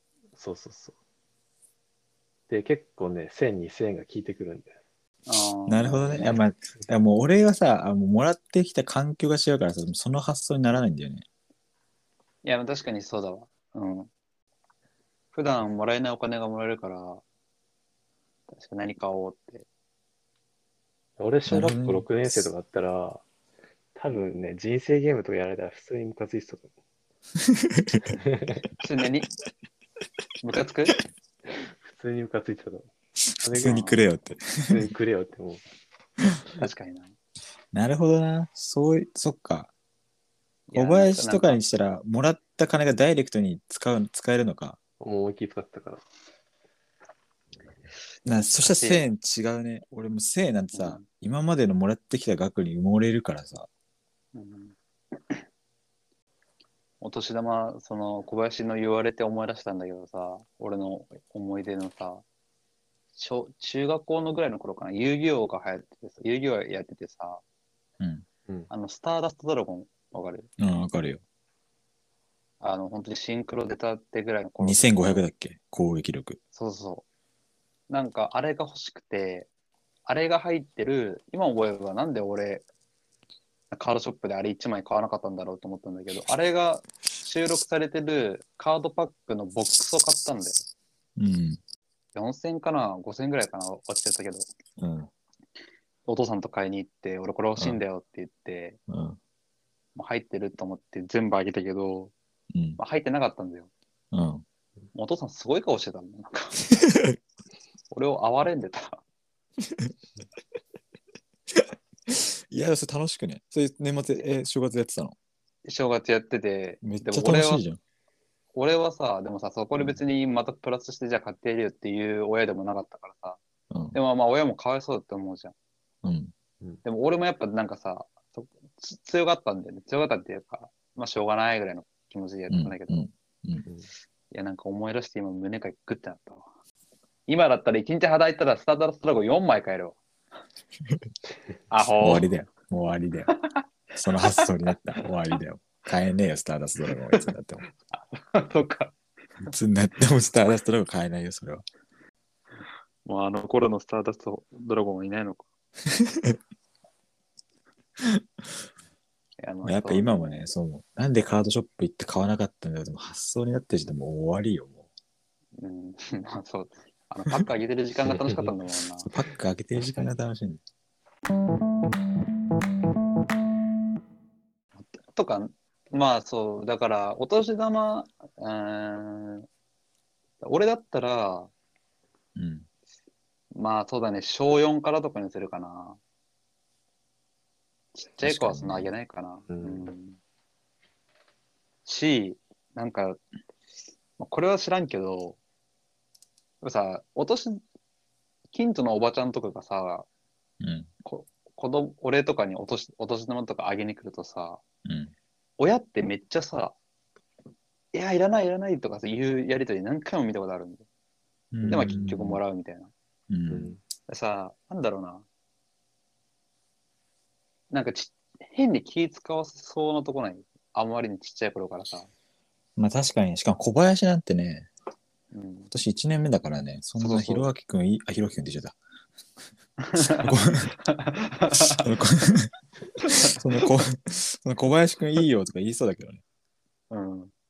そうそうそう。で、結構ね、1000、2000が効いてくるんで。なるほどね。いやまあ、いやもう俺はさ、あもうもらってきた環境が違うからさ、その発想にならないんだよね。いや、確かにそうだわ。うん。普段もらえないお金がもらえるから、確か何買おうって。俺、小学な校るほど6年生とかだったら、多分ね、人生ゲームとかやられたら普通にムカついてたと思う。それ 何ムカつく普通にムカついてたと思う。普普通にくれよって。普通にくれよってもう。 確かにな。いなるほどな。そうい、そっか。や小林とかなんにしたら、もらった金がダイレクトに使う、使えるのか。もう思いっきり使ったから。なそしたら1000円違うね。俺も1000円なんてさ、う今までのもらってきた額に埋もれるからさ。うんお年玉、その小林の言われて思い出したんだけどさ、俺の思い出のさ、小中学校のぐらいの頃かな、遊戯王が流行っててさ、遊戯王やっててさ、うん。うん。あの、スターダストドラゴン、わかるうん、わかるよ。あの、本当にシンクロ出たってぐらいの頃。 2500だっけ攻撃力。そうそう。なんか、あれが欲しくて、あれが入ってる、今覚えればなんで俺、カードショップであれ1枚買わなかったんだろうと思ったんだけど、あれが収録されてるカードパックのボックスを買ったんだよ。うん。 4000かな ?5000 ぐらいかな忘れたけど。うん。お父さんと買いに行って、俺これ欲しいんだよって言って、うん。もう入ってると思って全部あげたけど、うん。まあ、入ってなかったんだよ。うん。もうお父さんすごい顔してたもん。 なんか俺を憐れんでた。いや、それ楽しくね。それ年末、え、正月やってたの。正月やってて、めっちゃでも俺楽はしいじゃん。俺はさ、でもさ、そこで別にまたプラスしてじゃあ買ってやるよっていう親でもなかったからさ、うんでもまあ親もかわいそうだと思うじゃん。うん。でも俺もやっぱなんかさ、そつ強かったんだよね。強かったっていうか、まあしょうがないぐらいの気持ちでやっうたんんだけど、ういんやなんか思い出して今胸がグッてなったわ。今だったら一日働いたらスターダストラゴン4枚買 えるわ。ア終ホわり だよ。もう終わりだよ。その発想になった。終わりだよ。買えねえよ、スターダストドラゴンはいつになっても。とか。いつになってもスターダストドラゴン買えないよ、それは。もうあの頃のスターダストドラゴンはいないの か。いやまあやっぱそう今もね、そう思う。なんでカードショップ行って買わなかったんだよ。でも発想になってる時点でもう終わりよ、もうん、 まあそう。あのパックあげてる時間が楽しかったんだ もんな。う。パック開けてる時間が楽しいんだよとか、まあそう、だから、お年玉、うーん、俺だったら、うん。まあそうだね、小4からとかにするかな。ちっちゃい子はそんなあげないかな。確かにねうんし、なんか、まあこれは知らんけど、やっぱさ、お年、近所のおばちゃんとかがさ、うん。子供、俺とかにお年、お年玉とかあげに来るとさ、うん。親ってめっちゃさ、いや、いらない、いらないとかさ、いうやりとり何回も見たことあるんで。うんで、まあ結局もらうみたいな。う。うんんさ、なんだろうな。なんかち、変に気使わせそうなとこないあんまりにちっちゃい頃からさ。まあ確かに、しかも小林なんてね、うん 今。年1年目だからね、そんそうなそうひろあきくんい、あ、ひろあきくんって言っちゃった。 ごめんそのこ そのこその小林くんいいよとか言いそうだけどね。うん。